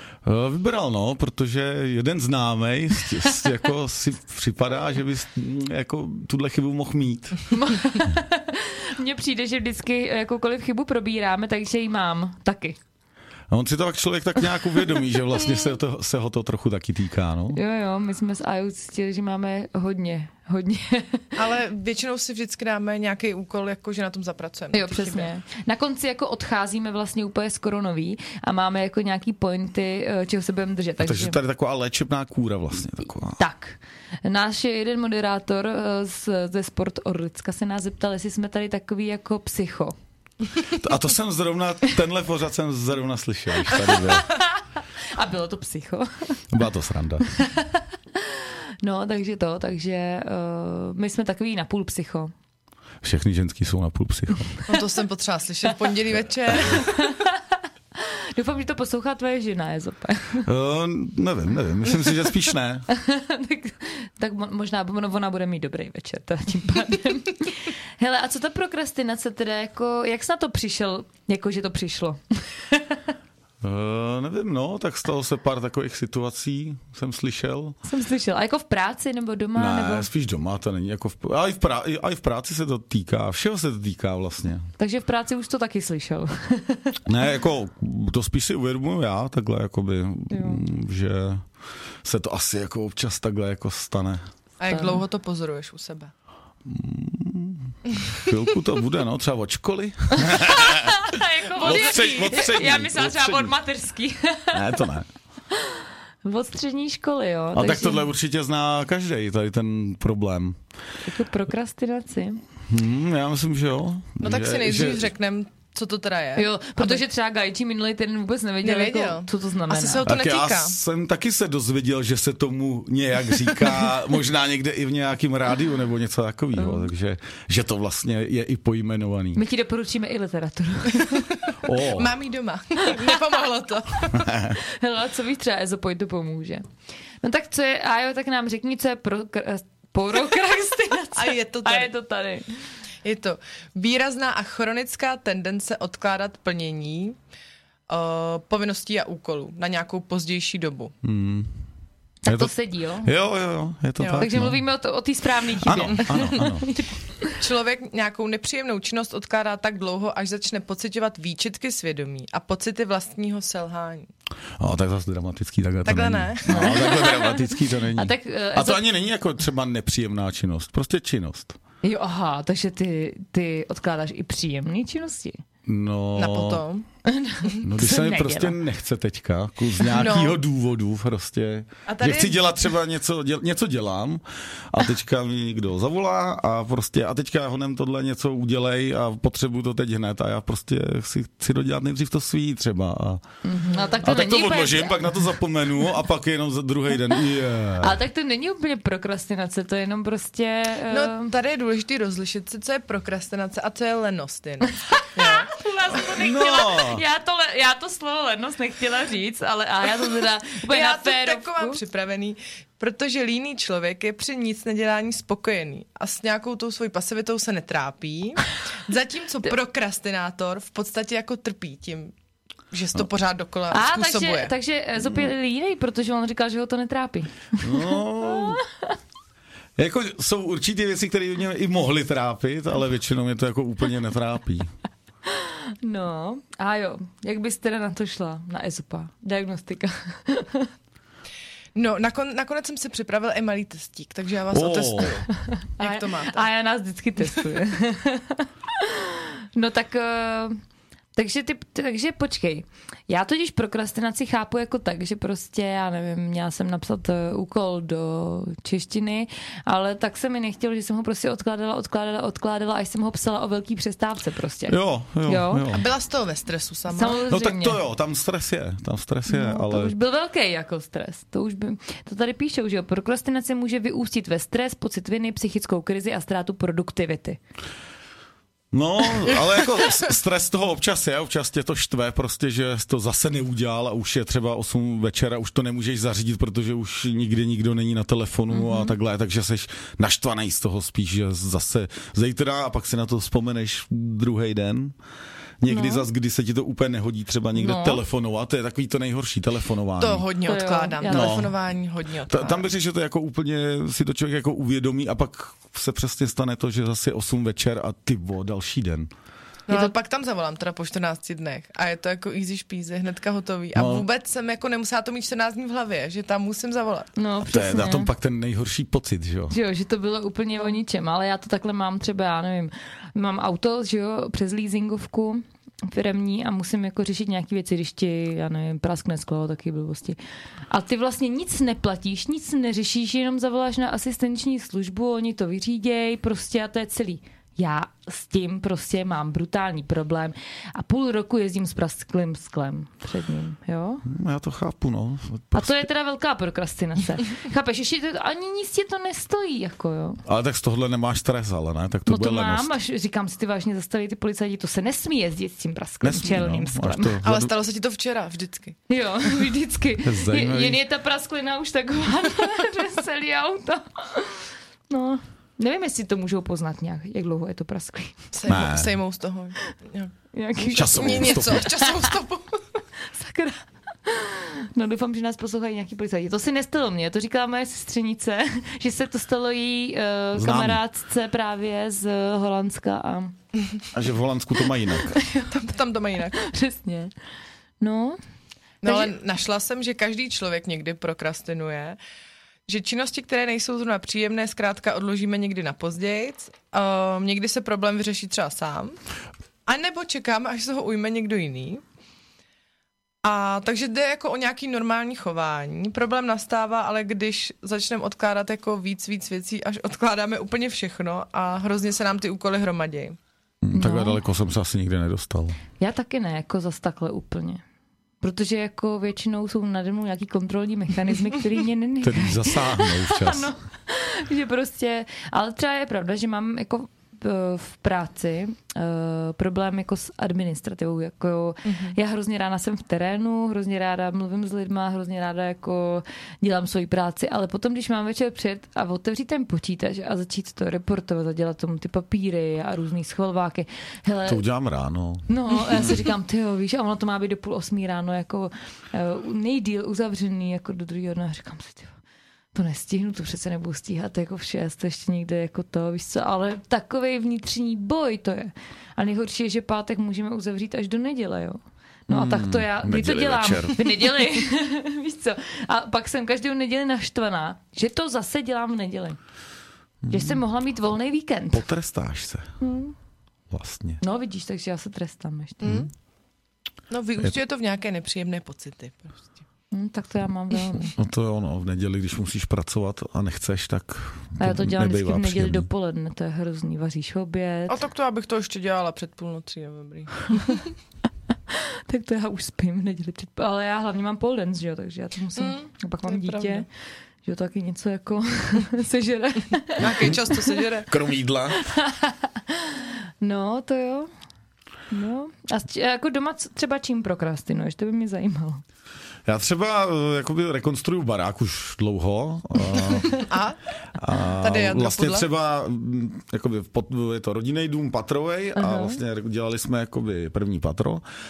Vybral, no, protože jeden známý jako si připadá, že by jako tuhle chybu mohl mít. Mně přijde, že vždycky eh, jakoukoliv chybu probíráme, takže ji mám taky. A on si to tak člověk tak nějak uvědomí, že vlastně se, to, se ho to trochu taky týká, no. Jo, jo, my jsme s IOT zjistili, že máme hodně, hodně. Ale většinou si vždycky dáme nějaký úkol, jako že na tom zapracujeme. Jo, přesně. Chyby. Na konci jako odcházíme vlastně úplně skoro nový a máme jako nějaký pointy, eh, čeho se budeme držet. Takže, takže tady taková léčebná kůra vlastně. Taková. Tak. Náš je jeden moderátor eh, z, ze Sport Orlicka se nás zeptal, jestli jsme tady takový jako psycho. A to jsem zrovna, tenhle pořad jsem zrovna slyšel. Tady byl. A bylo to psycho. Byla to sranda. No, takže to, takže uh, my jsme takový napůl psycho. Všechny ženský jsou napůl psycho. No to jsem potřeba slyšet v pondělí večer. Doufám, že to poslouchá tvoje žena, Ezope. Uh, nevím, nevím, myslím si, že spíš ne. tak, tak možná no, ona bude mít dobrý večer, teda tím pádem. Hele, a co ta prokrastinace teda, jako, jak jsi na to přišel, jako že to přišlo? Uh, nevím, no, tak stalo se pár takových situací, jsem slyšel. Jsem slyšel. A jako v práci nebo doma? Ne, nebo... spíš doma, to není. Jako v, ale, i v prá, ale v práci se to týká, všeho se to týká vlastně. Takže v práci už to taky slyšel. ne, jako to spíš si uvědomuji já, takhle, jakoby, jo. že se to asi jako občas takhle jako stane. A jak dlouho to pozoruješ u sebe? Chvilku to bude, no, třeba od školy. jako od, od, střední, od střední, Já myslela třeba od mateřský. ne, to ne. Od střední školy, jo. A takže... tak tohle určitě zná každý, tady ten problém. Jako prokrastinaci. Hmm, já myslím, že jo. No tak že, si nejdřív že... řekneme, co to teda je. Jo, protože Aby... třeba Gajči minulý týden vůbec nevěděl, nevěděl. Jako, co to znamená. Asi se o to tak netýká. Já jsem taky se dozvěděl, že se tomu nějak říká, možná někde i v nějakém rádiu nebo něco takového, mm. takže že to vlastně je i pojmenovaný. My ti doporučíme i literaturu. oh. Mám ji doma. Nepomohlo to. Hele, No, co víš, třeba Ezopoj to pomůže. No tak co je, a jo, tak nám řekni, co je pro, prokrastinace. a je to tady. A je to tady. Je to výrazná a chronická tendence odkládat plnění uh, povinností a úkolů na nějakou pozdější dobu. Hmm. Tak je to, to sedí, jo? Jo, jo, jo, je to jo. tak. Takže no. mluvíme o, to, o té správné chybě. Ano, ano, ano. Člověk nějakou nepříjemnou činnost odkládá tak dlouho, až začne pocitovat výčitky svědomí a pocity vlastního selhání. No, tak zase dramatický takhle, takhle to není. ne. No, takhle dramatický to není. A, tak, uh, a to ani není jako třeba nepříjemná činnost, prostě činnost. Jo, aha, takže ty, ty odkládáš i příjemné činnosti. No, na potom. No, když se mi prostě nechce teďka, z nějakého no. důvodu prostě, a tady... že chci dělat třeba něco, děl, něco dělám a teďka mi někdo zavolá a prostě a teďka honem tohle něco udělej a potřebuju to teď hned a já prostě si chci dodělat nejdřív to svý třeba a, no, tak to, a tak to odložím, úplně... pak na to zapomenu a pak jenom za druhý den. Yeah. Ale tak to není úplně prokrastinace, to je jenom prostě... Uh... No tady je důležité rozlišit si, co je prokrastinace a co je lenost jenom. U vás to nechtěla, no. já, to, le, já to slovo lednost nechtěla říct, ale a já to teda úplně já na to taková připravený, protože líný člověk je při nic nedělání spokojený a s nějakou tou svojí pasivitou se netrápí, zatímco prokrastinátor v podstatě jako trpí tím, že se to pořád dokola a, způsobuje. Takže, takže zopět línej, protože on říkal, že ho to netrápí. No. jako jsou určitě věci, které mě i mohly trápit, ale většinou mě to jako úplně netrápí. No, a jo, jak bys teda na to šla, na ESOPA, diagnostika? No, nakon, nakonec jsem si připravil i malý testík, takže já vás oh. otestuju. Jak a, to máte? A já nás vždycky testuje. no tak, takže, ty, takže počkej. Já totiž prokrastinaci chápu jako tak, že prostě, já nevím, měla jsem napsat eh, úkol do češtiny, ale tak se mi nechtělo, že jsem ho prostě odkládala, odkládala, odkládala, až jsem ho psala o velký přestávce prostě. Jo, jo, jo. jo. A byla z toho ve stresu sama? Samozřejmě. No tak to jo, tam stres je, tam stres je, no, ale... To už byl velký jako stres, to už by, to tady píšou, že jo, prokrastinace může vyústit ve stres, pocit viny, psychickou krizi a ztrátu produktivity. No, ale jako stres toho občas je, občas tě to štve prostě, že jsi to zase neudělal a už je třeba 8 večera, už to nemůžeš zařídit, protože už nikdy nikdo není na telefonu mm-hmm. a takhle, takže jsi naštvaný z toho spíš, že zase zítra a pak si na to vzpomeneš druhý den. Někdy no. zas, kdy se ti to úplně nehodí, třeba někde no. telefonovat, to je takový to nejhorší, telefonování. To hodně to odkládám, jo, telefonování no. hodně Ta, odkládám. tam bych řekl, že to jako úplně si to člověk jako uvědomí a pak se přesně stane to, že zase 8 večer a ty vo, další den. No to... ale pak tam zavolám teda po 14 dnech a je to jako easy špíze, hnedka hotový. A no. vůbec jsem jako nemusela to mít 14 dní v hlavě, že tam musím zavolat. No, a to přesně. je na tom pak ten nejhorší pocit, že jo? Že jo, že to bylo úplně o ničem, ale já to takhle mám třeba, já nevím, mám auto, že jo, přes leasingovku, firemní a musím jako řešit nějaké věci, když ti, já nevím, praskne sklo, taky blbosti. A ty vlastně nic neplatíš, nic neřešíš, jenom zavoláš na asistenční službu, oni to vyříděj, prostě a to je celý já s tím prostě mám brutální problém a půl roku jezdím s prasklým sklem před ním, jo? No, já to chápu, no. Prostě... A to je teda velká prokrastinace. Chápeš, ještě to, ani nic ti to nestojí, jako jo. Ale tak z tohle nemáš stres, ale ne? Tak to no bude to lenost. mám, až říkám si, ty vážně zastaví ty policajti, to se nesmí jezdit s tím prasklým nesmí, čelným no, sklem. To... Ale stalo se ti to včera, vždycky. Jo, vždycky. je, jen je ta prasklina už taková, že celý auto. No. Nevím, jestli to můžou poznat nějak, jak dlouho je to prasklý. Sejmou, ne. sejmou z toho. Nějaký časovou něco, stopu. časovou stopu. Sakra. No doufám, že nás poslouchají nějaký policajti. To si nestalo mě, to říkala moje sestřenice, že se to stalo její uh, Znám. kamarádce právě z uh, Holandska. A... a že v Holandsku to mají jinak. tam, tam to mají jinak. Přesně. No. No takže... ale našla jsem, že každý člověk někdy prokrastinuje že činnosti, které nejsou zrovna příjemné, zkrátka odložíme někdy na později. Um, někdy se problém vyřeší třeba sám. A nebo čekáme, až se ho ujme někdo jiný. A takže jde jako o nějaký normální chování. Problém nastává, ale když začneme odkládat jako víc, víc věcí, až odkládáme úplně všechno a hrozně se nám ty úkoly hromadějí. No. Takhle daleko jsem se asi nikdy nedostal. Já taky ne, jako zas takhle úplně protože jako většinou jsou nade mnou nějaký kontrolní mechanismy, které mě nenechají. Který zasáhnou včas. ano, že prostě, ale třeba je pravda, že mám jako v práci uh, problém jako s administrativou. Jako, mm-hmm. Já hrozně ráda jsem v terénu, hrozně ráda mluvím s lidma, hrozně ráda jako dělám svoji práci, ale potom, když mám večer před a otevřít ten počítač a začít to reportovat a dělat tomu ty papíry a různý schvalváky. Hele, to udělám ráno. No, já si říkám, ty jo, víš, a ono to má být do půl osmí ráno, jako uh, nejdíl uzavřený, jako do druhého dne. Říkám si, ty to nestihnu, to přece nebudu stíhat jako v šest, ještě někde jako to, víš co, ale takový vnitřní boj to je. A nejhorší je, že pátek můžeme uzavřít až do neděle, jo. No a tak to já, kdy to dělám? Večer. V neděli, víš co. A pak jsem každou neděli naštvaná, že to zase dělám v neděli. Hmm. Že jsem mohla mít volný víkend. Potrestáš se. Hmm. Vlastně. No vidíš, takže já se trestám ještě. Hmm. No vyústuje to v nějaké nepříjemné pocity prostě. Hmm, tak to já mám velmi. No to jo, no, v neděli, když musíš pracovat a nechceš, tak A já to dělám vždycky v neděli příjemný. dopoledne, to je hrozný, vaříš oběd. A tak to já bych to ještě dělala před půlnocí, je dobrý. tak to já už spím v neděli před, ale já hlavně mám pole dance, že jo, takže já to musím, mm, a pak mám dítě. Pravda. Že jo, taky něco jako sežere. Nějaký čas to sežere. Krom jídla. no, to jo. No, a či, jako doma třeba čím prokrastinuješ, to by mě zajímalo. Já třeba eh, jakoby rekonstruju barák už dlouho. eh, A? a Tady je vlastně podle? třeba mm, jakoby, je to rodinný dům patrovej Aha. a vlastně dělali jsme jakoby první patro